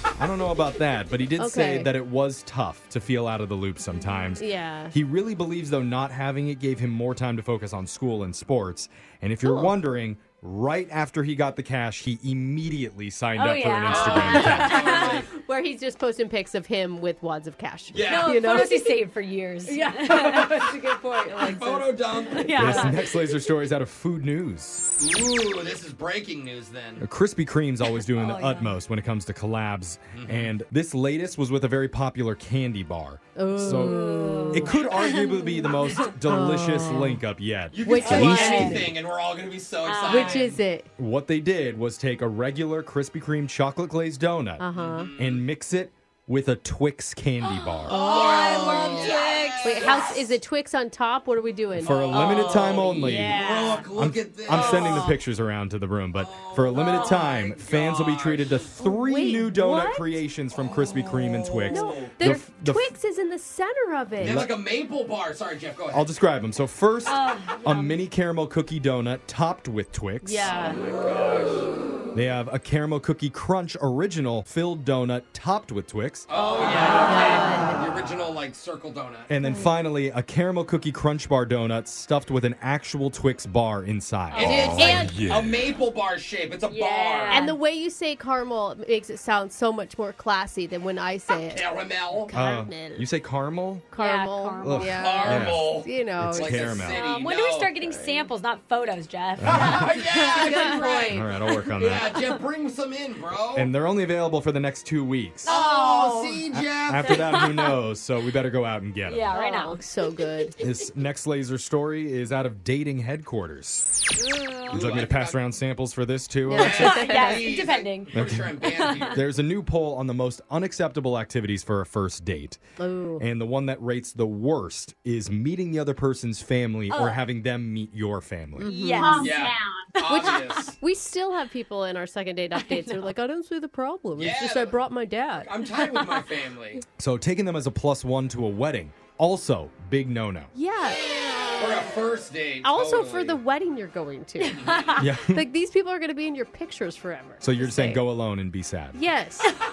I don't know about that, but he did say Okay. that it was tough to feel out of the loop sometimes. Yeah. He really believes, though, not having it gave him more time to focus on school and sports. And if you're wondering, right after he got the cash, he immediately signed Oh, up for an yeah. Oh, Instagram account. Where he's just posting pics of him with wads of cash. Yeah. No, You know? photos he saved for years. Oh, Yeah. That's a good point. Photo dump. This next laser story is out of food news. Ooh, this is breaking news then. Krispy Kreme's always doing Oh, the utmost when it comes to collabs. And this latest was with a very popular candy bar. So it could arguably be the most delicious link up yet. Oh. You Which can say one? anything, and we're all gonna be so excited. Which is it? What they did was take a regular Krispy Kreme chocolate glazed donut Uh-huh. and mix it with a Twix candy bar. Oh. Wait, how is it Twix on top? What are we doing? For Oh, a Oh, limited time only. Oh, Look, look I'm, at this. Oh I'm sending the pictures around to the room, but for a limited time, fans will be treated to three Wait, new donut what? creations from Krispy Kreme and Twix. no, The the, f- the f- Twix is in the center of They it. have like a maple bar. Sorry, Jeff. Go ahead. I'll describe them. So first, Uh, a mini caramel cookie donut topped with Twix. Oh yeah. They have a caramel cookie crunch original filled donut topped with Twix. oh yeah, the original like circle donut. And then finally, a caramel cookie crunch bar donut stuffed with an actual Twix bar inside. Oh, Oh, It's like And- a maple bar shape. It's a Yeah. bar. And the way you say caramel makes it sound so much more classy than when I say it. Caramel. Uh, caramel. you say caramel? Caramel. Yeah, caramel. Ugh. Caramel. You know, It's Like Caramel. A city. Um, when do we No. start getting samples, not photos, Jeff? Oh, yeah, good All point. right, I'll work on that. Yeah, Jeff, bring some in, bro. And they're only available for the next two weeks. oh, see, Jeff. After that, who knows? So we better go out and get them. yeah, right now. oh, so good. This next laser story is out of dating headquarters. Oh, Would you like me to pass around samples for this too? Alexa? yes, depending. I'm pretty sure I'm banned here. There's a new poll on the most unacceptable activities for a first date. And the one that rates the worst is meeting the other person's family or having them meet your Mm. family. Mm-hmm. Yes. Yeah. Obvious. We still have people in our second date updates who are like, I don't see the problem. It's Yeah. just I brought my dad. I'm tight with my family. So taking them as a plus one to a wedding, also big no no. Yeah. For a first date. Also totally. for the wedding you're going to. Yeah. like these people are going to be in your pictures forever. So you're just saying go alone and be sad. Yes.